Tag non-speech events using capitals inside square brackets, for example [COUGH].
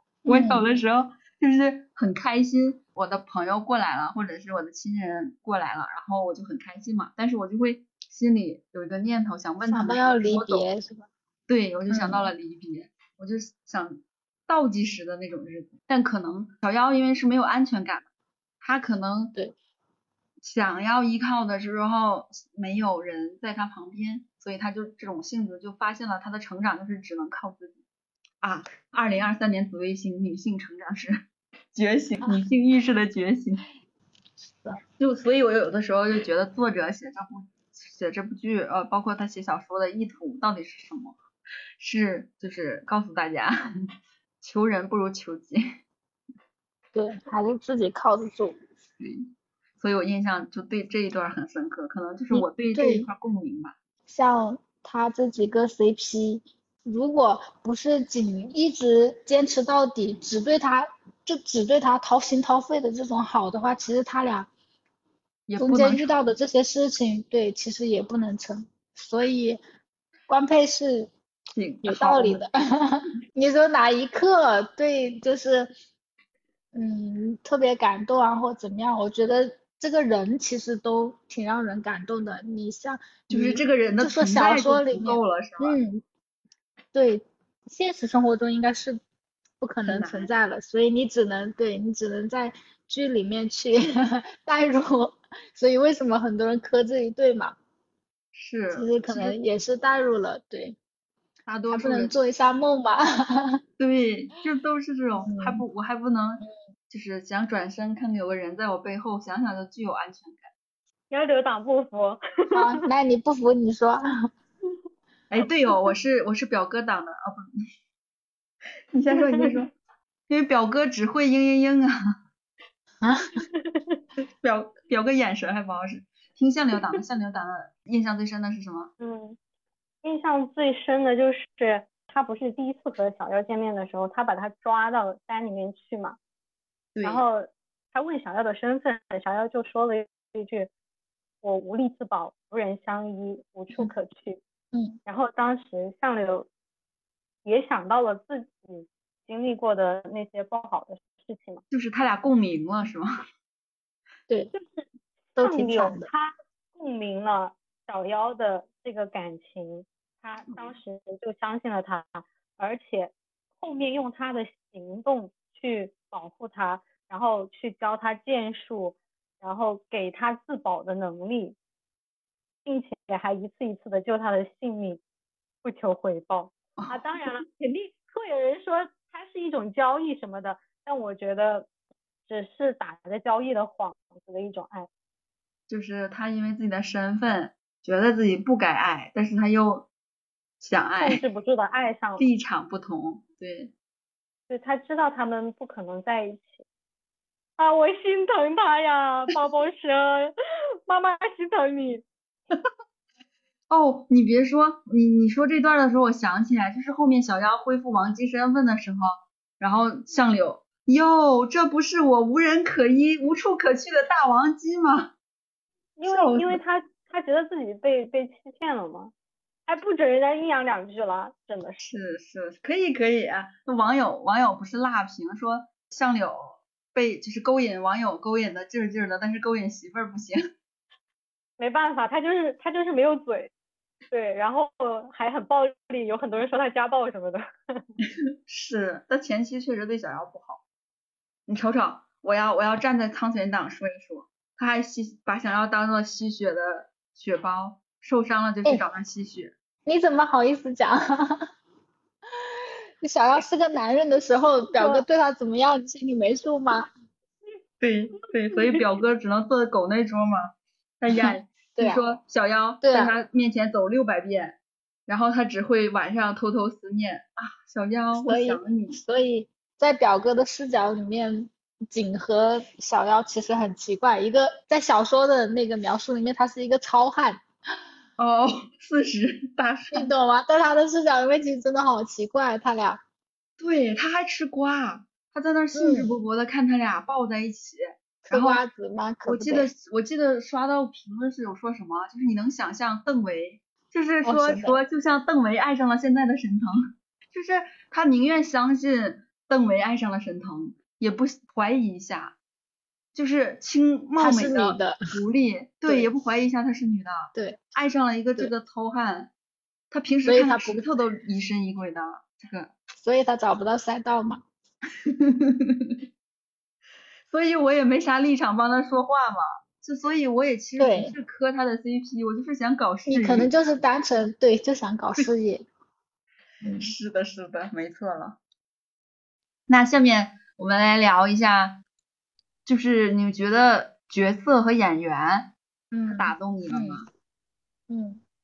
我有的时候就是很开心，我的朋友过来了，或者是我的亲人过来了，然后我就很开心嘛。但是我就会心里有一个念头，想问他想们到要我离懂别是吧？对，我就想到嗯了离别，我就想倒计时的那种日子。但可能小妖因为是没有安全感，他可能对想要依靠的时候没有人在他旁边，所以他就这种性格就发现了他的成长就是只能靠自己啊。二零二三年紫微星女性成长是觉醒，女性意识的觉 [LAUGHS] 醒。就所以，我有的时候就觉得作者写这部写这部剧，呃，包括他写小说的意图到底是什么？是就是告诉大家， [LAUGHS] 求人不如求己。对，还是自己靠得住。对，所以我印象就对这一段很深刻，可能就是嗯我对这一对块共鸣吧。像他这几个 CP，如果不是仅一直坚持到底，只对他就只对他掏心掏肺的这种好的话，其实他俩也中不能间遇到的这些事情，对，其实也不能成。所以官配是挺有好道理的。 [LAUGHS] 你说哪一刻对，就是嗯特别感动啊，或怎么样？我觉得这个人其实都挺让人感动的。你像就是你这个人的嗯就说存小在说就里足面够了，嗯是吧？嗯，对，现实生活中应该是不可很能难存在了，所以你只能，对，你只能在剧里面去 [LAUGHS] 代入，所以为什么很多人磕这一对嘛，是，其实可能也是代入了，对，大还多不数能人做一下梦嘛， [LAUGHS] 对，就都是这种，还嗯不我还不能就是想转身看看有个人在我背后，想想就具有安全感。要留党不服。好，那你不服你说，哎，对哦，我是我是表哥党的啊，不，你先说，你先说，因为表哥只会嘤嘤嘤啊，啊，表表哥眼神还不好使。听相柳党的，相柳党的印象最深的是什么？嗯，印象最深的就是他不是第一次和小妖见面的时候，他把他抓到山里面去嘛，对，然后他问小妖的身份，小妖就说了一句：“我无力自保，无人相依，无处嗯可去。”嗯，然后当时相柳也想到了自己经历过的那些不好的事情嘛，就是他俩共鸣了，是吗？ [LAUGHS] 对，都上挺柳惨的，他共鸣了小妖的这个感情，他嗯当时就相信了他，而且后面用他的行动去保护他，然后去教他剑术，然后给他自保的能力，并且还一次一次的救他的性命，不求回报。哦啊，当 [LAUGHS] 然了，肯定会有人说它是一种交易什么的，但我觉得只是打着交易的幌子的一种爱。就是他因为自己的身份，觉得自己不该爱，但是他又想控爱，制不住的爱上了，立场不同，对。对他知道他们不可能在一起。啊，我心疼他呀，包 [LAUGHS] 包生，妈妈心疼你。哦，你别说，你你说这段的时候，我想起来，就是后面小妖恢复王姬身份的时候，然后相柳，哟，这不是我无人可依、无处可去的大王姬吗？ [LAUGHS] 因笑为因为死他他觉得自己被被欺骗了嘛，还不准人家阴阳两句了，真的是。是是，可以可以啊。网友网友不是辣评说相柳被就是勾引网友勾引的劲儿劲儿的，但是勾引媳妇儿不行。没办法，他就是他就是没有嘴，对，然后还很暴力，有很多人说他家暴什么的。是，但前期确实对小妖不好。你瞅瞅，我要我要站在苍玄党说一说，他还吸把小妖当做吸血的血包，受伤了就哎去找他吸血。你怎么好意思讲？ [LAUGHS] 小妖是个男人的时候，表哥对他怎么样，你心里没数吗？对对，所以表哥只能坐狗那桌嘛。 [LAUGHS] 他演，对你啊说小妖对在啊他面前走六百遍，然后他只会晚上偷偷思念啊，小妖，我所以想你。所以在表哥的视角里面，景和小妖其实很奇怪。一个在小说的那个描述里面，他是一个糙汉，哦，四十大你顺，懂吗？在他的视角里面，其实真的好奇怪，他俩。对，他还吃瓜，他在那儿兴致嗯勃勃的看他俩抱在一起。嗑然后瓜子吗？可我不记得得我记得刷到评论是有说什么，就是你能想象邓为，就是哦说、是的说就像邓为爱上了现在的沈腾，就是他宁愿相信邓为爱上了沈腾，也不怀疑一下，就是清貌她美是女的狐狸， [LAUGHS] 对，对也不怀疑一下她是女的，对，爱上了一个这对个糙汉，他平时所以看他石不头都疑神疑鬼的，这个。所以他找不到赛道嘛。 [LAUGHS] 所以我也没啥立场帮他说话嘛，就所以我也其实对不是磕他的 CP，我就是想搞事业。你可能就是单纯对就想搞事业。嗯，是的，是的，没错了。那下面我们来聊一下，就是你觉得角色和演员嗯打动你了嗯吗？嗯，